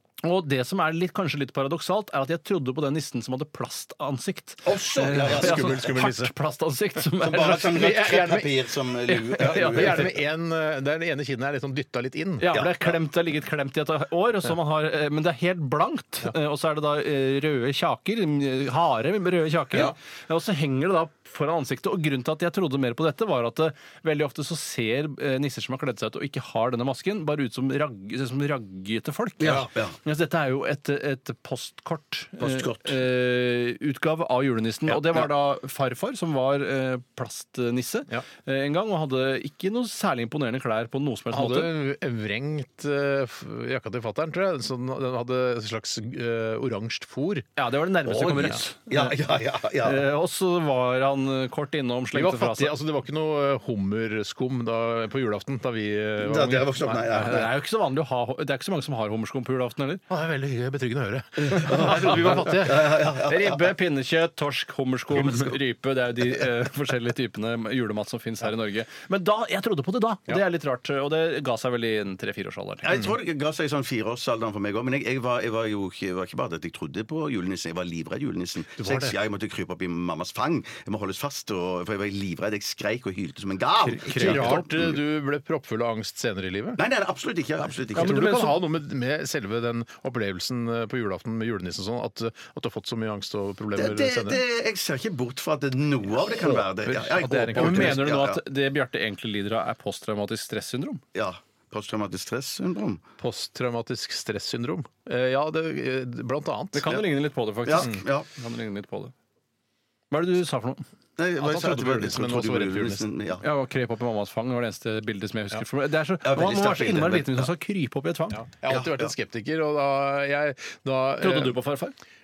Og det som er litt, kanskje litt paradoksalt, er at jeg trodde på den nissen som hadde plastansikt. Også, ja, ja, Ja, skummel, sånn skummel hardt nisse. plastansikt. Som er, Bare sånn rødt Jeg- jeg er med- kreppapir som lue. Ja, ja, lue. Gjerne med en, eh, der det ene kinnet er litt sånn dytta litt inn. ja, for det, er klemt, det har ligget klemt i et år, og så man har, eh, men det er helt blankt. Eh, Og så er det da eh, røde kjaker, mm, harde med røde kjaker. Eh, Og så henger det da foran ansiktet. Og grunnen til at jeg trodde mer på dette, var at eh, veldig ofte så ser eh, nisser som har kledd seg ut og ikke har denne masken, bare ut som, ragg, ser ut som raggete folk. Ja, ja. Mens dette er jo et, et postkort. eh, Postkort. Eh, utgave av julenissen. og det var da farfar, som var eh, plastnisse Ja. eh, en gang, og hadde ikke noe særlig imponerende klær på noe som helst Han måte. hadde vrengt eh, f- jakka til fattern, tror jeg. Så den den hadde et slags uh, oransje fôr. Ja, det var det nærmeste jeg kom rødt. Ja, ja, ja, ja. Eh, og så var han sånn eh, kort innom, Vi slengte var fra fattige. seg. altså Det var ikke noe eh, hummerskum da, på julaften da vi eh, Da var dere vokste opp, nei, ja. Det er jo ikke så vanlig å ha Det er ikke så mange som har hummerskum på julaften heller. Å, Det er veldig hyggelig, betryggende å høre. Jeg trodde vi var fattige. Ribbe, pinnekjøtt, torsk, hummerskum, rype. Det er jo de eh, forskjellige typene julemat som fins her i Norge. Men da, jeg trodde på det da. og Det er litt rart. Og det ga seg vel i en tre-fireårsalderen. Jeg tror det ga seg i sånn fireårsalderen for meg òg. Men jeg, jeg, var, jeg var jo ikke, var ikke bare det at jeg trodde på julenissen, jeg var livredd julenissen. Så jeg, jeg måtte krype opp i mammas fang. Jeg må holdes fast, og, for jeg var livredd. Jeg skreik og hylte som en gal. Ikke rart eh, du ble proppfull av angst senere i livet. Nei, nei, absolutt ikke. Absolutt ikke. Jeg tror du du sånn- ble kan så- ha noe med, med selve den opplevelsen eh, på julaften med julenissen og sånn, at, eh, at du har fått så mye angst og det, problemer det, det, senere. jeg ser ikke bort fra at det- noe av det kan være det. Ja, jeg At det er en håper Men mener du nå Ja, at det Bjarte egentlig lider av, er posttraumatisk stressyndrom? Ja. ja. Posttraumatisk stressyndrom. Posttraumatisk stressyndrom. Eh, Ja, det, eh, blant annet. Det kan jo ligne litt på det, Ja, faktisk. ja. Det kan ligne litt på det. Hva er det du sa for noe? Nei, hva han jeg sa, trodde at det på var- julenissen, men trodde også var på redd for julenissen. julenissen, ja. Ja, og Krep opp i mammas fang var det eneste bildet som jeg husker. For Det er så, Ja, man veldig må være sterkt så innmari bilde, liten hvis man skal krype opp i et fang. Jeg har alltid vært en skeptiker, og da jeg da, eh, Trodde du på farfar?